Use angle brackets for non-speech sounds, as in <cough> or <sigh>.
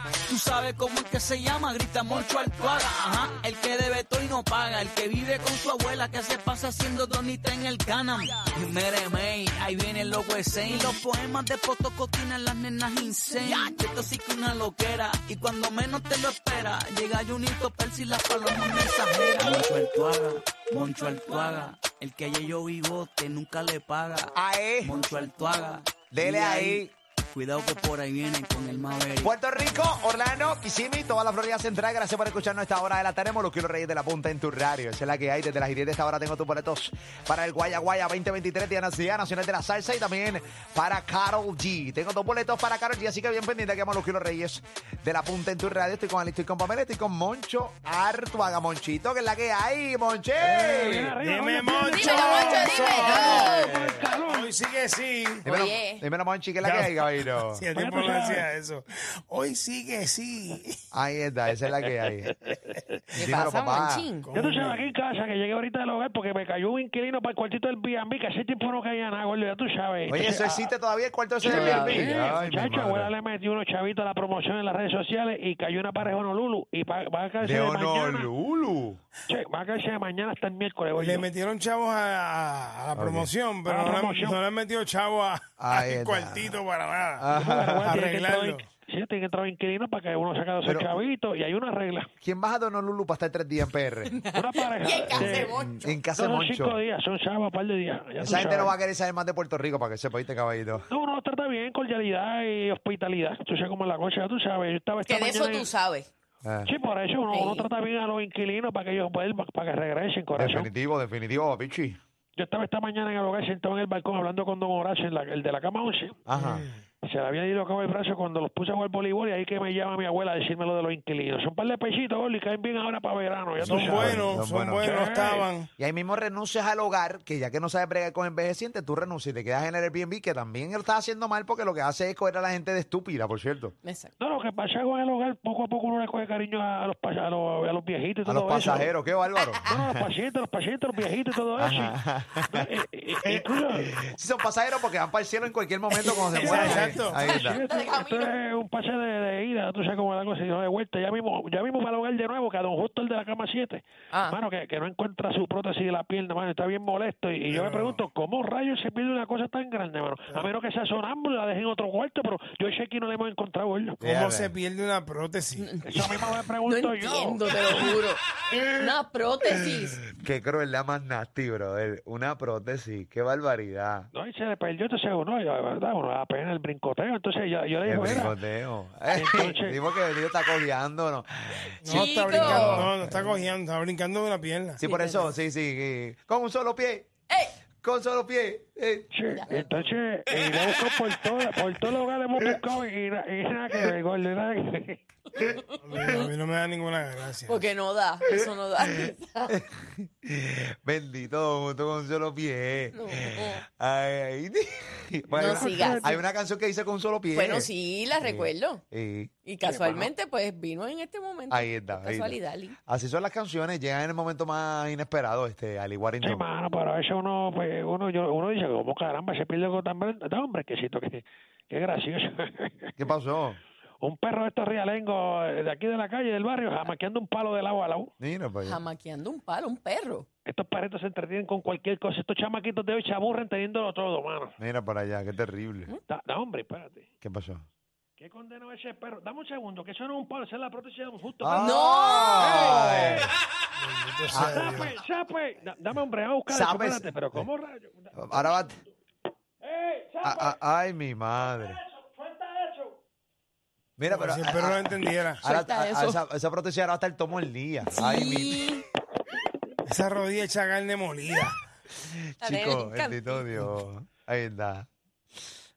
Tú sabes cómo es que se llama, grita Moncho Alcuaga. Ajá, el que debe todo y no paga. El que vive con su abuela, que se pasa haciendo donita en el canam. Y Mere May, ahí viene el loco ese. Y los poemas de Potocotina, las nenas insane. Y esto sí que una loquera. Y cuando menos te lo espera, llega Junito Percy, las palomas mensajeras. Moncho Alcuaga, Moncho Alcuaga. El que yo bigote nunca le paga. Ahí. Moncho Altuaga. Dele Y ahí. Cuidado que por ahí vienen con el Maverick. Puerto Rico, Orlando, Kissimmee, toda la Florida Central. Gracias por escucharnos a esta hora de la tarde. Molusquillo Reyes de la Punta en tu radio. Esa es la que hay. Desde las 10 de esta hora tengo tus boletos para el Guaya Guaya 2023 Día Nacional, Nacional de la Salsa y también para Carol G. Tengo dos boletos para Carol G, así que bien pendiente que Molusquillo Reyes de la Punta en tu radio. Estoy con Ali, estoy con Pamela, estoy con Moncho Artuaga. Monchito, que es la que hay, Monche. Eh, Dime, Moncho. Hoy sigue sí. Dímelo, dímelo, Monchi, que es la que hay, <laughs> caballero. Si el tiempo no decía eso. Hoy sigue sí. Ahí está, esa es la que hay. Dímelo, pasa, papá. Monchín? Yo tú sabes aquí en casa que llegué ahorita del hogar porque me cayó un inquilino para el cuartito del B&B que hace tiempo no caía nada, gordo, ya tú sabes. Oye, eso existe todavía el cuarto de ese Sí, Airbnb. Ay, mi muchacho, madre. abuela le metió unos chavitos a la promoción en las redes sociales y cayó una pareja de Honolulu y pa- va a caerse De de, mañana. Honolulu. Che, va a caerse de mañana hasta el miércoles, gordo. Le metieron chavos a, a la promoción, pero A la no, le han- promoción. no le han metido chavos a- Ahí al está. cuartito para nada. Pero, abuela, tiene que entrar Arreglarlo. in- Sí, tiene que entrar inquilino para que uno saque a esos Pero- chavitos y hay una regla. <laughs> ¿Quién baja de Honolulu para estar tres días en <laughs> PR? Una pareja. de- en casa de no son Moncho. cinco días, son sábados, par de días. ya tú Esa gente sabes. no va a querer saber más de Puerto Rico para que sepa, ¿viste, caballito? No, no, trata bien, cordialidad y hospitalidad. Tú sabes cómo es la cosa, ya tú sabes. Yo estaba esta Que de eso mañana en- tú sabes. Ah, Sí, por eso uno, uno Sí. trata bien a los inquilinos para que ellos vuelvan, para que regresen, corazón. definitivo, definitivo, pichi. Yo estaba esta mañana en el hogar sentado en el balcón hablando con don Horacio, el, el de la cama 11. Ajá. Se le había ido a cabo el brazo cuando los puse a jugar voleibol y ahí que me llama mi abuela a decirme lo de los inquilinos. Son un par de pesitos, gordo, y caen bien ahora para verano. Ya tú Son sabes. buenos, Son son buenos. buenos, Sí. estaban. Y ahí mismo renuncias al hogar, que ya que no sabes bregar con envejecientes, tú renuncias y te quedas en el Airbnb, que también lo estás haciendo mal porque lo que hace es coger a la gente de estúpida, por cierto. No, lo que pasa con el hogar, poco a poco uno le coge cariño a los, pas- a los, a los viejitos y A todo los eso. pasajeros, qué <laughs> bárbaro. No, Ah, los pacientes, los pacientes, los viejitos y todo eso. No, eh, eh, incluso- Si son pasajeros porque van para el cielo en cualquier momento cuando <laughs> se mueran. Exacto. Ahí está. Sí, esto, esto es un pase de, de ida, tú sabes cómo es la cosa, y no de vuelta. Ya mismo, ya mismo para el hogar de nuevo, que a don Justo, el de la cama 7, Ah. mano, que, que no encuentra su prótesis de la pierna, mano, está bien molesto. Y, y yo me pregunto, ¿cómo rayos se pide una cosa tan grande, mano? A menos que sea sonámbulo, la dejen en otro cuarto, pero yo sé que no le hemos encontrado, gordo. ¿Cómo Ya, se ve. pierde una prótesis? Eso mismo me No pregunto yo. entiendo, te lo <laughs> juro. Una prótesis. Qué crueldad más nasty, brother. Una prótesis, qué barbaridad. No, y se le perdió, entonces uno, y la verdad, uno da pena el brincoteo. Entonces yo, yo le El digo, "Mira, <laughs> bricoteo. Entonces- Digo que el niño está cojeándonos. No, está No. brincando. No, no está cogiendo, está brincando de una pierna. Sí, por eso, sí, sí. que- Con un solo pie. Con solo pie. <laughs> eh. Sí, entonces, y lo he buscado por toda, por todo el hogar le hemos buscado y, na- y nada que ver, gordo, y nada que ver. A mí no me da ninguna gracia. Porque no da, eso <laughs> no da. Bendito, junto con un solo pie. Ay, ay. <laughs> Bueno, No hay una- sigas. Hay una canción que dice con un solo pie. Bueno, sí, la recuerdo. Sí. Y casualmente, pues vino en este momento. Ahí está, ahí está. Casualidad, Lee. Así son las canciones, llegan en el momento más inesperado, este, Ali Sí, Warrington. mano, pero a veces uno, pues, uno, yo, uno dice, como caramba, se pierde algo tan grande. No, hombre, que siento que, que gracioso. <laughs> ¿Qué pasó? un perro de estos rialengos eh, de aquí de la calle, del barrio, jamaqueando un palo de lado a lado. Mira, pues. Jamaqueando un palo, un perro. Estos perritos se entretienen con cualquier cosa. Estos chamaquitos de hoy se aburren teniéndolo todo, mano. Mira para allá, qué ¿Eh? terrible. Da, da, hombre, espérate. ¿Qué pasó? ¿Qué condena Ah, ese perro? Dame un segundo, que eso no es un palo, esa es la prótesis de un justo. ¡Ay! ¡No! Bendito sea Dios. ¡Sape, sape! Da- Dame hombre, vamos a buscar Sape- eso, espérate, pero ¿cómo eh. rayo? Ahora va. ¡Eh, sape! a- a- ay, mi madre. ¡Suelta eso! Mira, pero. Si espero a- lo a- entendiera. ahora- Suelta a- a- eso. esa, esa prótesis ahora va a estar todo el día. Ay, mi. Sí. Esa rodilla hecha carne molida. La nena le Chico, encanta. bendito Dios. Ahí está.